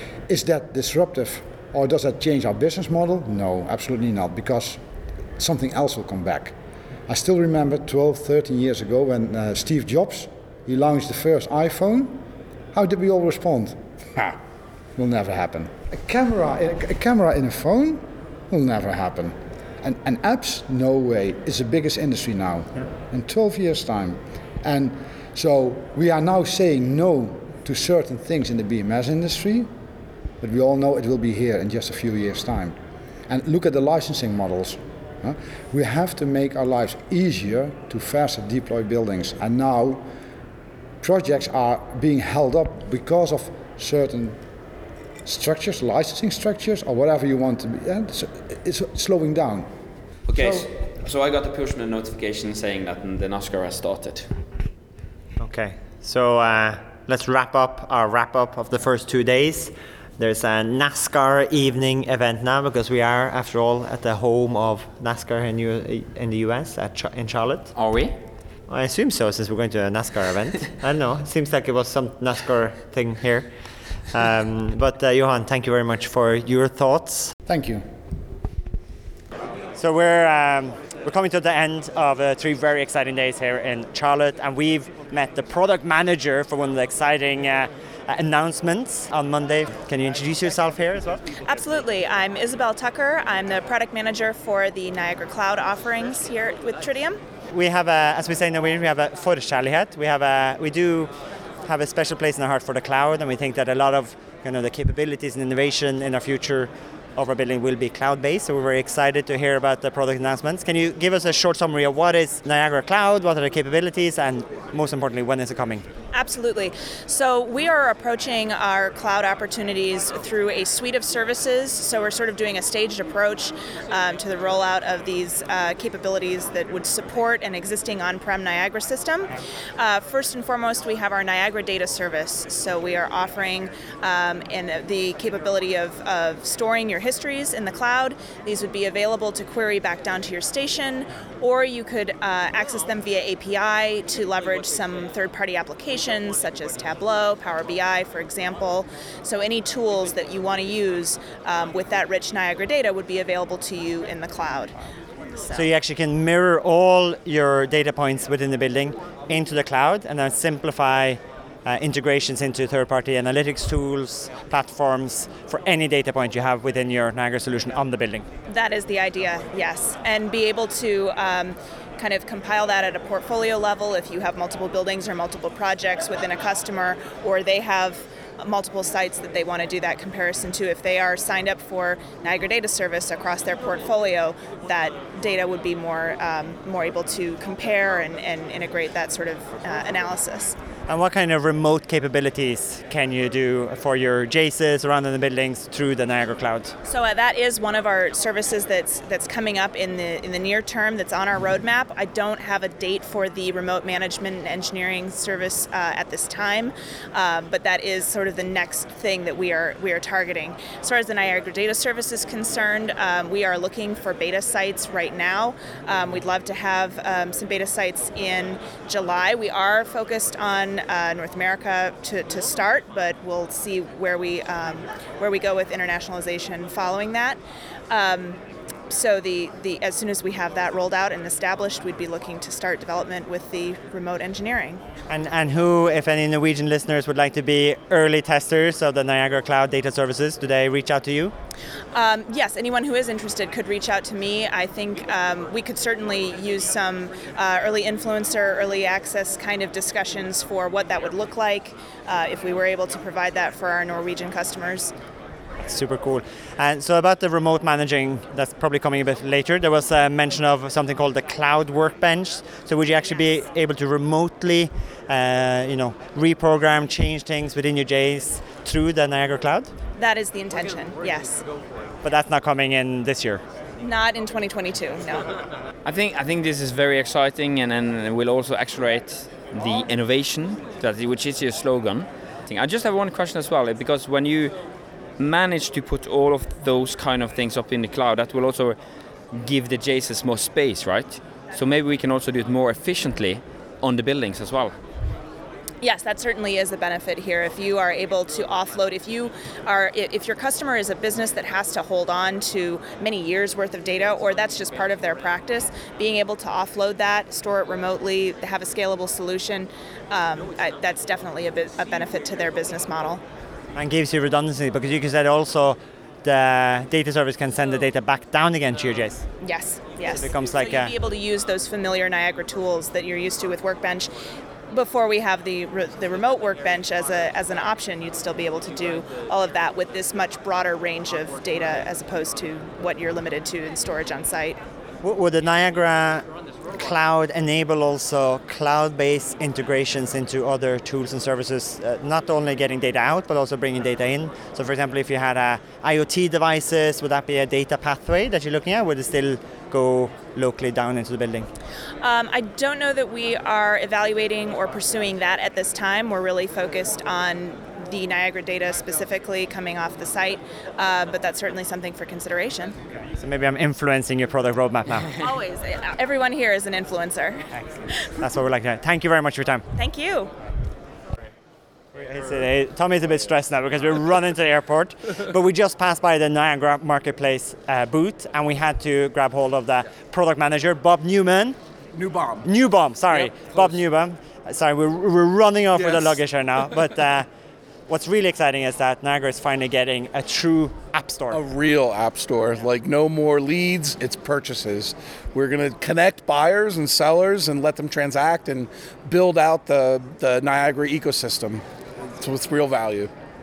Is that disruptive or does that change our business model? No, absolutely not, because something else will come back. I still remember 12, 13 years ago when uh, Steve Jobs he launched the first iPhone. How did we all respond? Ha, will never happen. A camera, a camera in a phone will never happen. And, and apps, no way. It's the biggest industry now in 12 years' time. And so we are now saying no to certain things in the BMS industry, but we all know it will be here in just a few years' time. And look at the licensing models. huh? We have to make our lives easier to faster deploy buildings. And now projects are being held up because of certain structures, licensing structures, or whatever you want to be. yeah, It's, it's slowing down. Okay, So- so, so I got a push notification saying that the NASCAR has started. Okay, so uh, let's wrap up our wrap up of the first two days. There's a NASCAR evening event now because we are, after all, at the home of NASCAR in, U- in the US at Ch- in Charlotte. Are we? I assume so, since we're going to a NASCAR event. I don't know. It seems like it was some NASCAR thing here. Um, but uh, Johan, thank you very much for your thoughts. Thank you. So we're um, we're coming to the end of uh, three very exciting days here in Charlotte, and we've met the product manager for one of the exciting uh, announcements on Monday. Can you introduce yourself here as well? Absolutely. I'm Isabel Tucker. I'm the product manager for the Niagara Cloud offerings here with Tridium. We have, a, as we say in Norwegian, we have a forkjærlighet. We have a, we do have a special place in our heart for the cloud, and we think that a lot of you know the capabilities and innovation in our future of our building will be cloud-based. So we're very excited to hear about the product announcements. Can you give us a short summary of what is Niagara Cloud, what are the capabilities, and most importantly, when is it coming? Absolutely. So we are approaching our cloud opportunities through a suite of services. So we're sort of doing a staged approach um, to the rollout of these uh, capabilities that would support an existing on-prem Niagara system. Uh, first and foremost, we have our Niagara Data Service. So we are offering um, in the capability of, of storing your histories in the cloud. These would be available to query back down to your station, or you could uh, access them via API to leverage some third-party applications such as Tableau, Power BI, for example. So any tools that you want to use um, with that rich Niagara data would be available to you in the cloud. So you actually can mirror all your data points within the building into the cloud and then simplify uh, integrations into third-party analytics tools, platforms for any data point you have within your Niagara solution on the building. That is the idea, yes. And be able to um, kind of compile that at a portfolio level if you have multiple buildings or multiple projects within a customer, or they have multiple sites that they want to do that comparison to. If they are signed up for Niagara Data Service across their portfolio, that data would be more um, more able to compare and, and integrate that sort of uh, analysis. And what kind of remote capabilities can you do for your JACEs around in the buildings through the Niagara Cloud? So uh, that is one of our services that's that's coming up in the in the near term. That's on our roadmap. I don't have a date for the remote management and engineering service uh, at this time, uh, but that is sort of the next thing that we are we are targeting. As far as the Niagara Data Service is concerned, um, we are looking for beta sites right now. Um, we'd love to have um, some beta sites in July. We are focused on uh, North America to, to start, but we'll see where we um, where we go with internationalization following that. Um, so the, the as soon as we have that rolled out and established, we'd be looking to start development with the remote engineering. And and who, if any Norwegian listeners would like to be early testers of the Niagara Cloud data services, do they reach out to you? Um, yes, anyone who is interested could reach out to me. I think um, we could certainly use some uh, early influencer, early access kind of discussions for what that would look like uh, if we were able to provide that for our Norwegian customers. Super cool. And so about the remote managing, that's probably coming a bit later. There was a mention of something called the cloud workbench. So would you actually be able to remotely, uh, you know, reprogram, change things within your JS through the Niagara Cloud? That is the intention. Yes. But that's not coming in this year. Not in 2022. No. I think I think this is very exciting, and then will also accelerate the innovation, that which is your slogan. I just have one question as well, because when you manage to put all of those kind of things up in the cloud, that will also give the JACEs more space, right? So maybe we can also do it more efficiently on the buildings as well. Yes, that certainly is a benefit here. If you are able to offload, if you are, if your customer is a business that has to hold on to many years worth of data, or that's just part of their practice, being able to offload that, store it remotely, have a scalable solution, um, that's definitely a, a benefit to their business model. And gives you redundancy because you can say also the data service can send the data back down again to your JS. Yes, yes. So it becomes like so you'd a- be able to use those familiar Niagara tools that you're used to with Workbench. Before we have the re- the remote workbench as a as an option, you'd still be able to do all of that with this much broader range of data as opposed to what you're limited to in storage on site. W- Would the Niagara Cloud enable also cloud-based integrations into other tools and services, uh, not only getting data out but also bringing data in? So, for example, if you had uh, IoT devices, would that be a data pathway that you're looking at? Would it still go locally down into the building? Um, I don't know that we are evaluating or pursuing that at this time. We're really focused on the Niagara data specifically coming off the site, uh, but that's certainly something for consideration. So maybe I'm influencing your product roadmap now. Always, everyone here is an influencer. That's what we're like. to hear. Thank you very much for your time. Thank you. It's, uh, Tommy's a bit stressed now because we're running to the airport, but we just passed by the Niagara Marketplace uh, booth and we had to grab hold of the product manager, Bob Newman. Newbomb. Newbomb, sorry, Yep, Bob close. Newbomb. Uh, Sorry, we're, we're running off with the luggage here now, but uh, what's really exciting is that Niagara is finally getting a true app store. A real app store. Like no more leads, it's purchases. We're going to connect buyers and sellers and let them transact and build out the, the Niagara ecosystem. So it's real value.